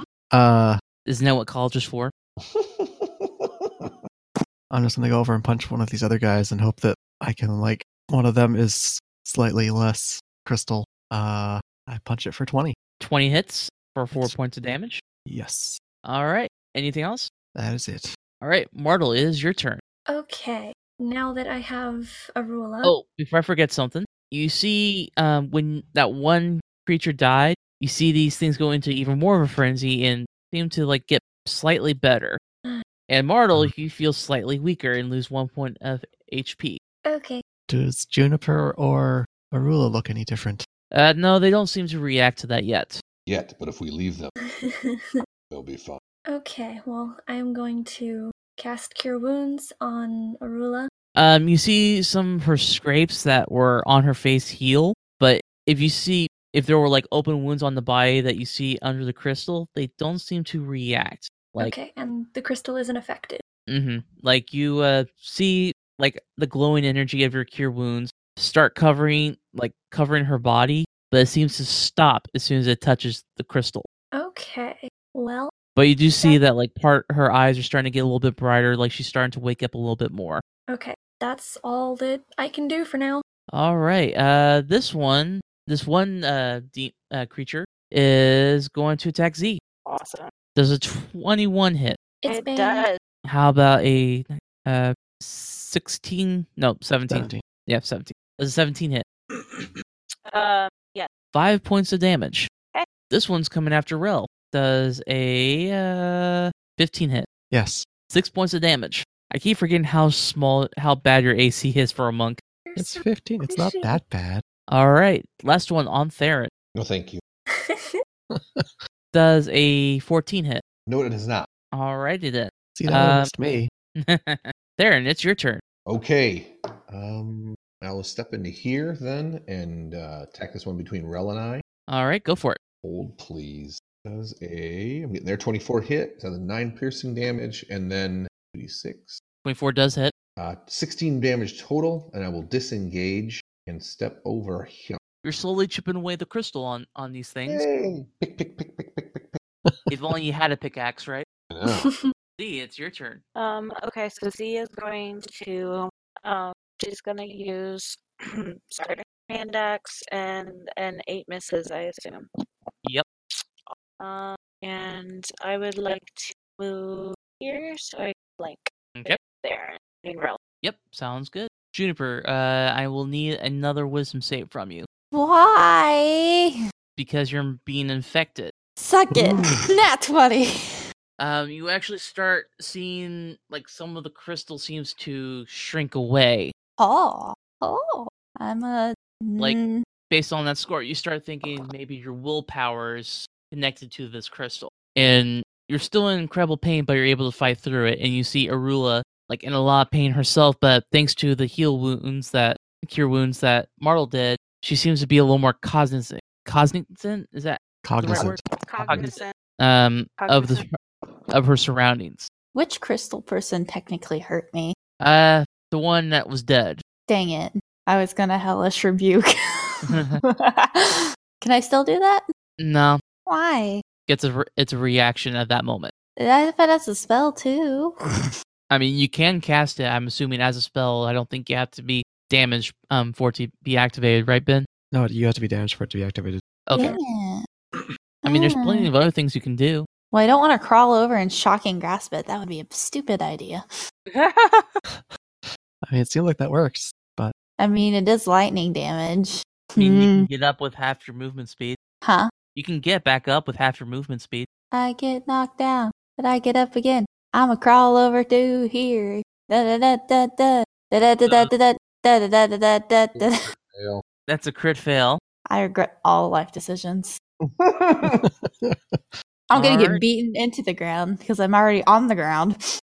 uh, Isn't that what college is for? I'm just gonna go over and punch one of these other guys and hope that I can like one of them is slightly less crystal. Uh I punch it for twenty. Twenty hits for four That's- points of damage. Yes. All right. Anything else? That is it. All right, Martle, it is your turn. okay, now that I have Arula. Oh, before I forget something, you see um, when that one creature died, you see these things go into even more of a frenzy and seem to like get slightly better. And Martle, you feel slightly weaker and lose one point of HP. Okay. Does Juniper or Arula look any different? Uh, no, they don't seem to react to that yet. Yet, but if we leave them, they'll be fine. okay, well, I'm going to cast Cure Wounds on Arula. Um, you see some of her scrapes that were on her face heal, but if you see if there were like open wounds on the body that you see under the crystal, they don't seem to react. Like okay, and the crystal isn't affected. hmm Like you uh, see, like the glowing energy of your cure wounds start covering, like covering her body, but it seems to stop as soon as it touches the crystal. Okay, well, But you do see Okay. that like part her eyes are starting to get a little bit brighter, like she's starting to wake up a little bit more. okay, that's all that I can do for now. All right. Uh, this one, this one uh, de- uh creature is going to attack Z. Awesome. Does a twenty-one hit? It's it been does. How about a uh sixteen? No, seventeen. 17. Yeah, seventeen. Does a seventeen hit? Um, Five points of damage. Okay. This one's coming after Rel. Does a uh fifteen hit? Yes. Six points of damage. I keep forgetting how small, how bad your AC is for a monk. You're It's so 15. It's not squishy. that bad. All right, last one on Theron. No, thank you. Does a fourteen hit? No, it is not. Alrighty then. See, that Um, missed me. Theron, it's your turn. Okay. Um, I will step into here then and uh, attack this one between Rel and I. All right, go for it. Hold, please. Does a I'm getting there 24 hit, so the nine piercing damage, and then 26. 24 does hit. Uh, 16 damage total, and I will disengage and step over here. You're slowly chipping away the crystal on on these things. Yay! Pick, pick, pick, pick, pick, pick, pick. if only you had a pickaxe, right? I Oh, know. Z, it's your turn. Um, okay, so Z is going to um she's gonna use sorry hand axe and and eight misses, I assume. Yep. Um and I would like to move here so I can blink Okay. there in rel. Yep, sounds good. Juniper, uh, I will need another wisdom save from you Why? because you're being infected. Suck it. Nat 20. Um, you actually start seeing like some of the crystal seems to shrink away Oh. Oh. I'm a. Like- Mm, based on that score, you start thinking maybe your willpower is connected to this crystal. And you're still in incredible pain, but you're able to fight through it. And you see Arula like in a lot of pain herself, but thanks to the heal wounds that cure wounds that Martle did, she seems to be a little more cognizant. Cognizant is that Cognizant. Cognizant. Cognizant. um of the Cognizant. of her surroundings. which crystal person technically hurt me? Uh, the one that was dead. Dang it. I was going to hellish rebuke. Can I still do that? No, Why? it's a re- it's a reaction at that moment. I bet that's a spell too. I mean, you can cast it. I'm assuming as a spell. I don't think you have to be damaged um for it to be activated, right, Ben? No, you have to be damaged for it to be activated. Okay. Dang it. I mean, there's Ah. plenty of other things you can do. Well, I don't want to crawl over and shocking grasp it. That would be a stupid idea. I mean, it seemed like that works. I mean, it is lightning damage. I mean, you Hmm. can get up with half your movement speed. Huh? You can get back up with half your movement speed. I get knocked down, but I get up again. I'm a crawl over to here. Da da da da da da da da da da da da da da da da da. Fail. That's a crit fail. I regret all life decisions. But I'm gonna get Alright. beaten into the ground because I'm already on the ground.